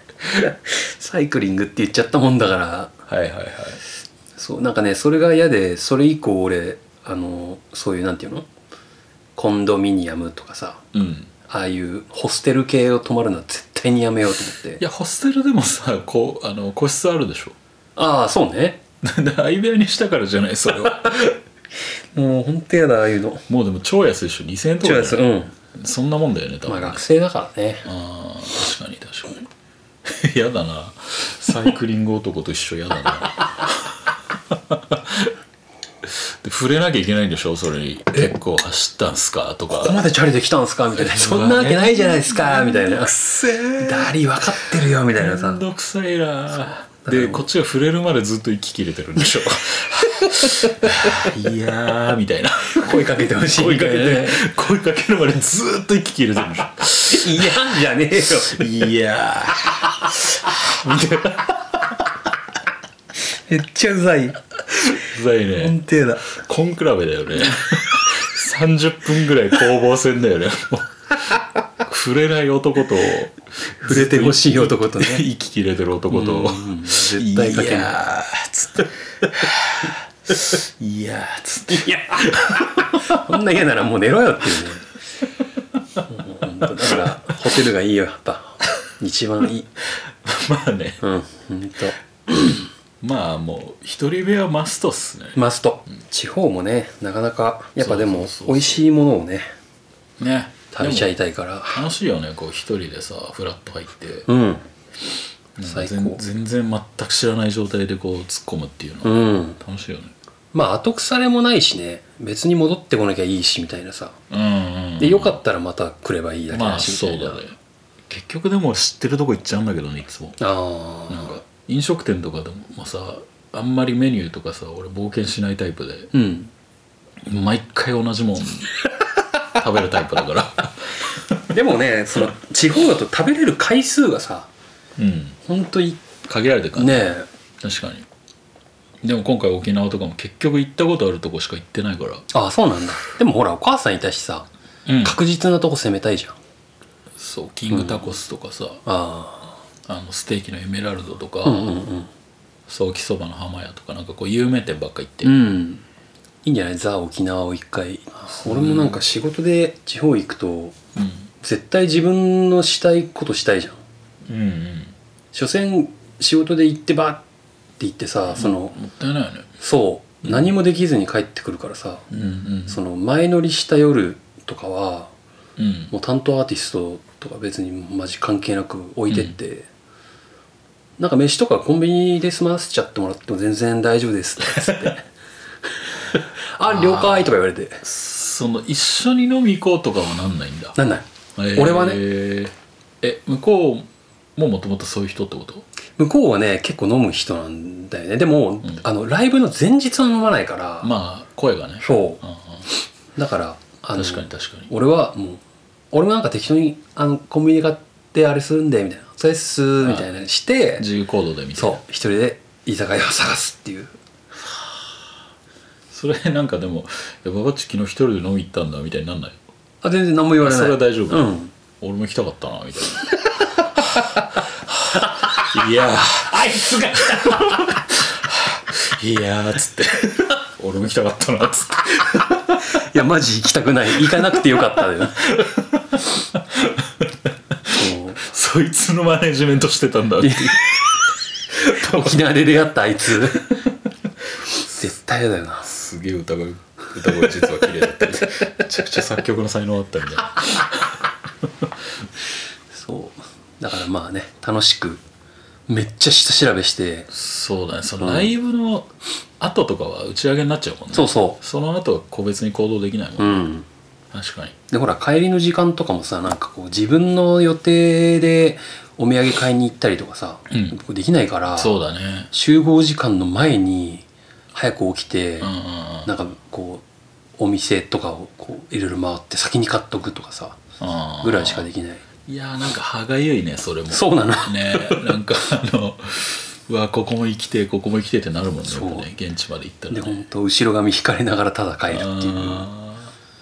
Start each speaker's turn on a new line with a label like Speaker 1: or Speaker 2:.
Speaker 1: サイクリングって言っちゃったもんだから
Speaker 2: はいはい
Speaker 1: そうなんかねそれが嫌でそれ以降俺あのそういうなんていうのコンドミニアムとかさ
Speaker 2: うん
Speaker 1: ああいうホステル系を泊まるのは絶対にやめようと思っ
Speaker 2: い
Speaker 1: て
Speaker 2: やホステルでもさこうあの個室あるでしょ
Speaker 1: ああそうね
Speaker 2: で相部屋にしたからじゃないそ れは
Speaker 1: もう本当やだああいうの
Speaker 2: もうでも超安いでしょ2000円と
Speaker 1: 違う
Speaker 2: か
Speaker 1: や
Speaker 2: じ
Speaker 1: つ
Speaker 2: ゃ
Speaker 1: う
Speaker 2: ない
Speaker 1: ん
Speaker 2: そんなもんだよね多
Speaker 1: まあ
Speaker 2: 分、
Speaker 1: 学生だからね
Speaker 2: あー確かに確かに やだなサイクリング男と一緒やだな で触れなきゃいけないんでしょそれに結構走ったんすかと
Speaker 1: ここ
Speaker 2: か
Speaker 1: までチャリで来たんすかみたいなそんなわけないじゃないですかみたいな
Speaker 2: せえ
Speaker 1: ダリ分かってるよみたいな
Speaker 2: め
Speaker 1: さ
Speaker 2: んどくさいなでこっちが触れるまでずっと息切れてるんでしょ いやーみたいな
Speaker 1: 声かけてほしい
Speaker 2: 声
Speaker 1: み
Speaker 2: か
Speaker 1: たい
Speaker 2: け
Speaker 1: な
Speaker 2: て声かけるまでずっと息切れてるんでしょ
Speaker 1: いやじゃねえよ
Speaker 2: いや
Speaker 1: めっちゃうざい
Speaker 2: ーうざいね
Speaker 1: 本当やだ
Speaker 2: コンクラベだよね30分ぐらい攻防戦だよねもう触れない男と
Speaker 1: 触れてほしい男とね
Speaker 2: 息切れてる男と
Speaker 1: 絶対かけない
Speaker 2: やーつっていやーつって
Speaker 1: いや、こんな嫌ならもう寝ろよっていうね。うんだから、ホテルがいいよ、やっぱ。一番いい。
Speaker 2: まあね
Speaker 1: うん、ほんと。
Speaker 2: まあもう一人部屋マストっすね
Speaker 1: マスト。地方もね、なかなか、やっぱでも
Speaker 2: そうそうそう、そ
Speaker 1: 美
Speaker 2: う
Speaker 1: 味しいものをね、
Speaker 2: ね
Speaker 1: 食べちゃ
Speaker 2: で
Speaker 1: いたいから。
Speaker 2: も楽しいよねこう一人でさフラッと入って
Speaker 1: うん。
Speaker 2: なんか
Speaker 1: 最
Speaker 2: 全
Speaker 1: 高
Speaker 2: 全然全く知らない状態でこう突っ込むっていう
Speaker 1: う
Speaker 2: のは
Speaker 1: ん。
Speaker 2: 楽しいよね
Speaker 1: まあ、後腐れもないしね、別に戻ってこなきゃいいし、みたいなさ。
Speaker 2: うん、うん、
Speaker 1: で、よかったらまた来ればいいだけ
Speaker 2: ま
Speaker 1: だ
Speaker 2: あ
Speaker 1: し、
Speaker 2: そ
Speaker 1: み
Speaker 2: う
Speaker 1: たいな。
Speaker 2: だね結局でも知ってるとこ行っちゃうんだけどねいつも
Speaker 1: あ
Speaker 2: なん
Speaker 1: あ。
Speaker 2: か飲食店とかでも、まあ、さあんまりメニューとかさ俺冒険しないタイプで
Speaker 1: うん。
Speaker 2: 毎回同じもん食べるタイプだ から
Speaker 1: でもね、その、地方だと食べれる回数がさ、
Speaker 2: うん
Speaker 1: ほんとい
Speaker 2: 限られてるからね
Speaker 1: ねえ
Speaker 2: 確かにでも今回沖縄とかも結局行ったことあるとこしか行ってないから、
Speaker 1: ああそうなんだでもほらお母さんいたしさ
Speaker 2: うん
Speaker 1: 確実なとこ攻めたいじゃん、
Speaker 2: そうキングタコスとかさ、
Speaker 1: あ
Speaker 2: あのステーキのエメラルドとか、
Speaker 1: あうんうんうん
Speaker 2: ソーキそばの浜屋とかなんかこう有名店ばっか行って、
Speaker 1: うんいいんじゃないザ・沖縄を一回俺もなんか仕事で地方行くと
Speaker 2: う
Speaker 1: 絶対自分のしたいことしたいじゃん
Speaker 2: ん、うんうん
Speaker 1: 所詮仕事で行ってばって言ってさその、
Speaker 2: もったいないよね
Speaker 1: そう何もできずに帰ってくるからさ、
Speaker 2: うんうん
Speaker 1: その前乗りした夜とかは
Speaker 2: うん
Speaker 1: もう担当アーティストとか別にマジ関係なく置いてって、なんか飯とかコンビニで済ませちゃってもらっても全然大丈夫ですってつって あ了解とか言われて
Speaker 2: その一緒に飲み行こうとかはなんないんだ、
Speaker 1: なんない
Speaker 2: へー
Speaker 1: 俺はね
Speaker 2: え向こうももともとそういう人ってこと
Speaker 1: 向こうはね結構飲む人なんだよねでも、
Speaker 2: ん
Speaker 1: あのライブの前日は飲まないから、
Speaker 2: まあ声がね
Speaker 1: そ
Speaker 2: うんうん
Speaker 1: うだからあの
Speaker 2: 確かに確かに
Speaker 1: 俺はもう俺もなんか適当にあのコンビニで買ってあれするんでみたいな「それっす」みたいなのして
Speaker 2: 自由行動でみたい
Speaker 1: そう
Speaker 2: な
Speaker 1: 一人で居酒屋を探すっていう
Speaker 2: それなんかでも「いやババッチ昨日一人で飲み行ったんだ」みたいになんない
Speaker 1: あ全然何も言われない
Speaker 2: それは大丈夫
Speaker 1: うん
Speaker 2: 俺も行きたかったなみたいないや
Speaker 1: あいつが
Speaker 2: ーいやーっつって俺も行きたかったなっつって
Speaker 1: いやマジ行きたくない行かなくてよかった よそう
Speaker 2: そいつのマネジメントしてたんだっていう
Speaker 1: 沖縄で出会ったあい つ絶対嫌だよな
Speaker 2: すげえ歌が歌声実は綺麗だったりめちゃくちゃ作曲の才能あったみたいな
Speaker 1: そうだからまあね楽しくめっちゃ下調べして
Speaker 2: そうだねそのライブの後とかは打ち上げになっちゃうもんね
Speaker 1: そうそ
Speaker 2: その後は個別に行動できないも
Speaker 1: う
Speaker 2: ん、
Speaker 1: うん
Speaker 2: 確かに
Speaker 1: でほら帰りの時間とかもさなんかこう自分の予定でお土産買いに行ったりとかさ、
Speaker 2: うん
Speaker 1: 僕できないから
Speaker 2: そうだね
Speaker 1: 集合時間の前に早く起きて、
Speaker 2: うんうんうん
Speaker 1: なんかこうお店とかをこういろいろ回って先に買っとくとかさ
Speaker 2: あー
Speaker 1: ぐらいしかできない
Speaker 2: いやーなんか歯がゆいねそれも
Speaker 1: そう なの
Speaker 2: ねなんかあの うわここも生きてえここも生きてえってなるもんね
Speaker 1: そう
Speaker 2: やっぱね現地まで行ったら
Speaker 1: で
Speaker 2: ね
Speaker 1: 本当後ろ髪引かれながらただ帰るっていう
Speaker 2: あ